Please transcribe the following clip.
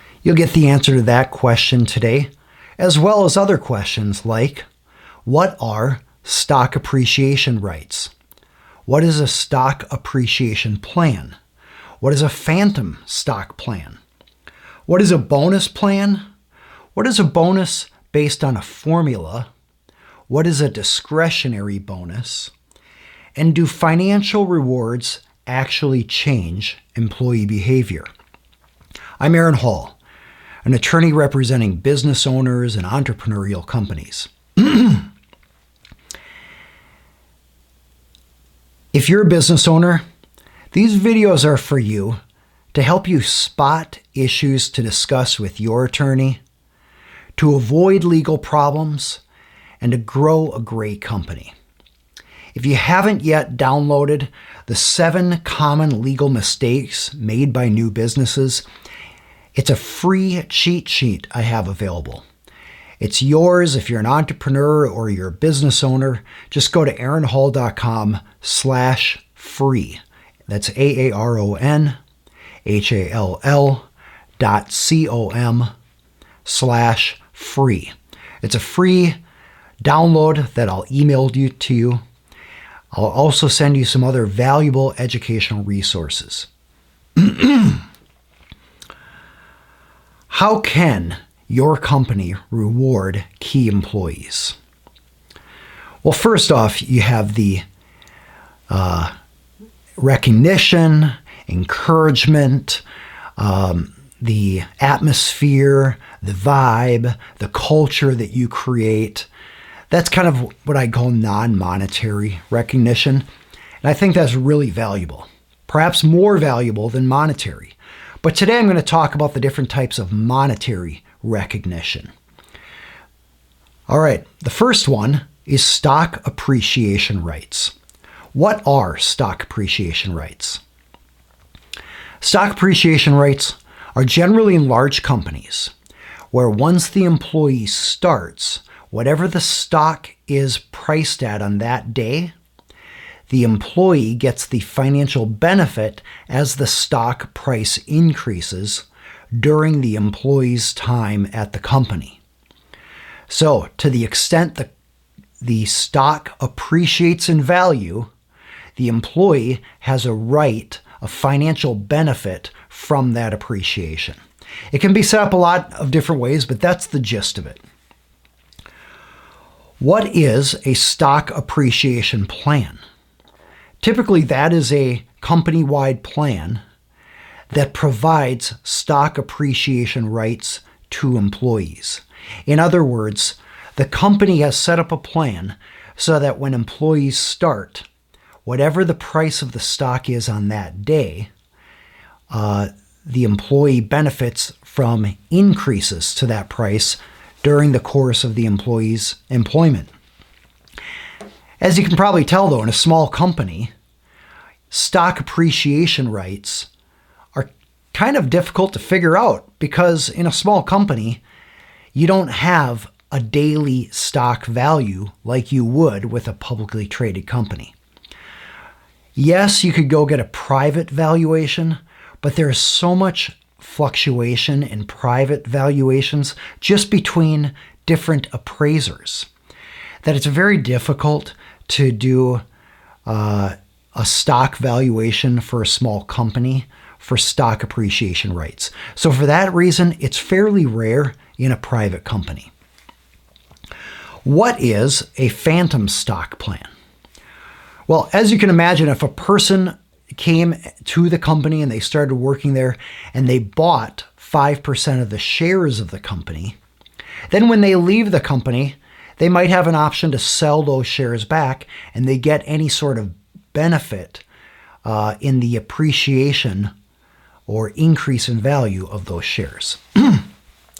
You'll get the answer to that question today, as well as other questions like What are stock appreciation rights? What is a stock appreciation plan? What is a phantom stock plan? What is a bonus plan? What is a bonus based on a formula? What is a discretionary bonus? And do financial rewards actually change employee behavior? I'm Aaron Hall, an attorney representing business owners and entrepreneurial companies. if you're a business owner, these videos are for you to help you spot issues to discuss with your attorney, to avoid legal problems, and to grow a great company. If you haven't yet downloaded the seven common legal mistakes made by new businesses, it's a free cheat sheet I have available. It's yours if you're an entrepreneur or you're a business owner. Just go to aaronhall.com slash free. That's A-A-R-O-N H-A-L-L dot C-O-M slash free. It's a free download that I'll email you to you. I'll also send you some other valuable educational resources. How can your company reward key employees? Well, first off, you have the uh, recognition, encouragement, um, the atmosphere, the vibe, the culture that you create. That's kind of what I call non monetary recognition. And I think that's really valuable, perhaps more valuable than monetary. But today I'm going to talk about the different types of monetary recognition. All right, the first one is stock appreciation rights. What are stock appreciation rights? Stock appreciation rights are generally in large companies where once the employee starts, whatever the stock is priced at on that day, the employee gets the financial benefit as the stock price increases during the employee's time at the company. So, to the extent that the stock appreciates in value, the employee has a right a financial benefit from that appreciation. It can be set up a lot of different ways, but that's the gist of it. What is a stock appreciation plan? Typically, that is a company wide plan that provides stock appreciation rights to employees. In other words, the company has set up a plan so that when employees start, whatever the price of the stock is on that day, uh, the employee benefits from increases to that price during the course of the employee's employment. As you can probably tell, though, in a small company, stock appreciation rights are kind of difficult to figure out because in a small company, you don't have a daily stock value like you would with a publicly traded company. Yes, you could go get a private valuation, but there's so much fluctuation in private valuations just between different appraisers that it's very difficult to do uh, a stock valuation for a small company for stock appreciation rights. So, for that reason, it's fairly rare in a private company. What is a phantom stock plan? Well, as you can imagine, if a person came to the company and they started working there and they bought 5% of the shares of the company, then when they leave the company, they might have an option to sell those shares back and they get any sort of benefit uh, in the appreciation or increase in value of those shares.